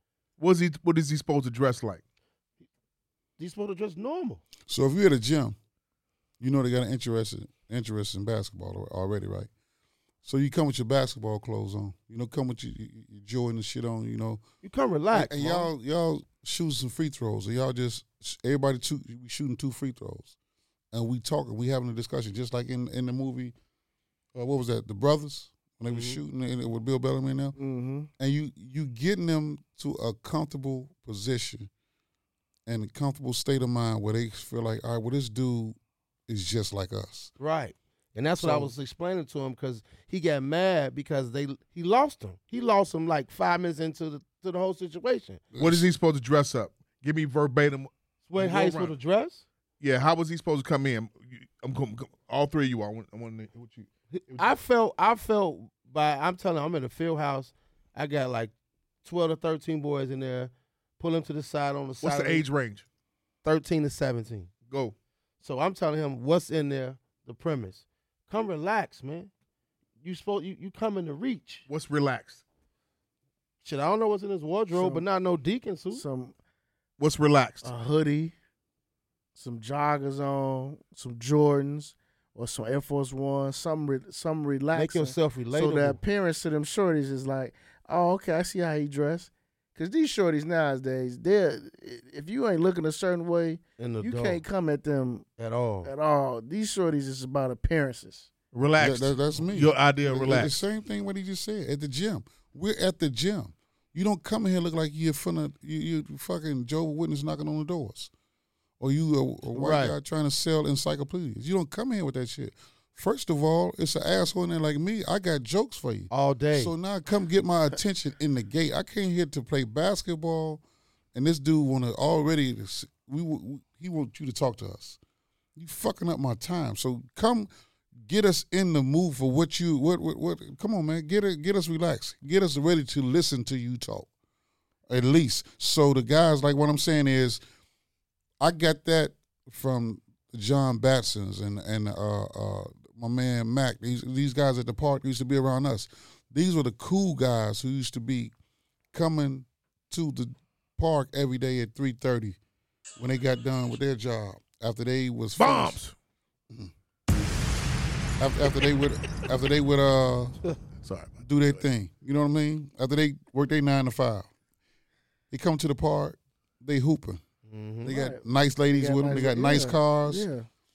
What's he? What is he supposed to dress like? These supposed to dress normal. So if you're at a gym, you know they got an interest in, interest in basketball al- already, right? So you come with your basketball clothes on. You know, come with your, your, your Jordan and shit on. You know, you come relaxed, And, man. y'all, y'all shoot some free throws, or y'all just sh- everybody two, we shooting two free throws, and we talking, we having a discussion, just like in in the movie. Uh, what was that? The brothers when they Mm-hmm. were shooting and it with Bill Bellamy now, mm-hmm. and you you getting them to a comfortable position and a comfortable state of mind where they feel like, all right, well, this dude is just like us. Right. And that's what I So- was explaining to him because he got mad because they he lost him. He lost him like five minutes into the to the whole situation. What is he supposed to dress up? Give me verbatim. Wait, how Go you around. supposed to dress? Yeah, how was he supposed to come in? You- I'm com- com- all three of you. I want. I want to. What you? I felt I felt by I'm telling you, I'm in a field house. I got like twelve to thirteen boys in there. Pull them to the side on the side. What's the of me, age range? Thirteen to seventeen. Go. So I'm telling him what's in there, the premise. Come relax, man. You supposed you, you coming to reach. What's relaxed? Shit, I don't know what's in his wardrobe, Some- but not no deacon suit. Some What's relaxed? Uh, a hoodie, some joggers on, some Jordans or some Air Force Ones, some re- some relaxing. yourself So the relatable. appearance to them shorties is like, oh, okay, I see how he dressed. Cause these shorties nowadays, they're if you ain't looking a certain way, In the you door. can't come at them At all. at all. These shorties is about appearances. Relaxed. That- that- that's me. Your idea of The- the- The relaxed. same thing what he just said at the gym. We're at the gym. You don't come in here look like you're finna you you fucking Joe Witness knocking on the doors, or you a, a white Right. guy trying to sell encyclopedias. You don't come in here with that shit. First of all, it's an asshole in there like me. I got jokes for you all day. So now come get my attention in the gate. I came here to play basketball, and this dude wanna already we, we he wants you to talk to us. You fucking up my time. So come get us in the mood for what you what what, what come on man get it get us relaxed get us ready to listen to you talk at least so the guys like what i'm saying is i got that from john batson's and and uh uh my man mac these these guys at the park used to be around us these were the cool guys who used to be coming to the park every day at 3.30 when they got done with their job after they was finished. Bombs. after, after they would after they would uh Sorry. do their thing. You know what I mean? After they work their nine to five, they come to the park. They hooping. They got Right. nice ladies They got with them. nice- They got nice yeah, cars. yeah.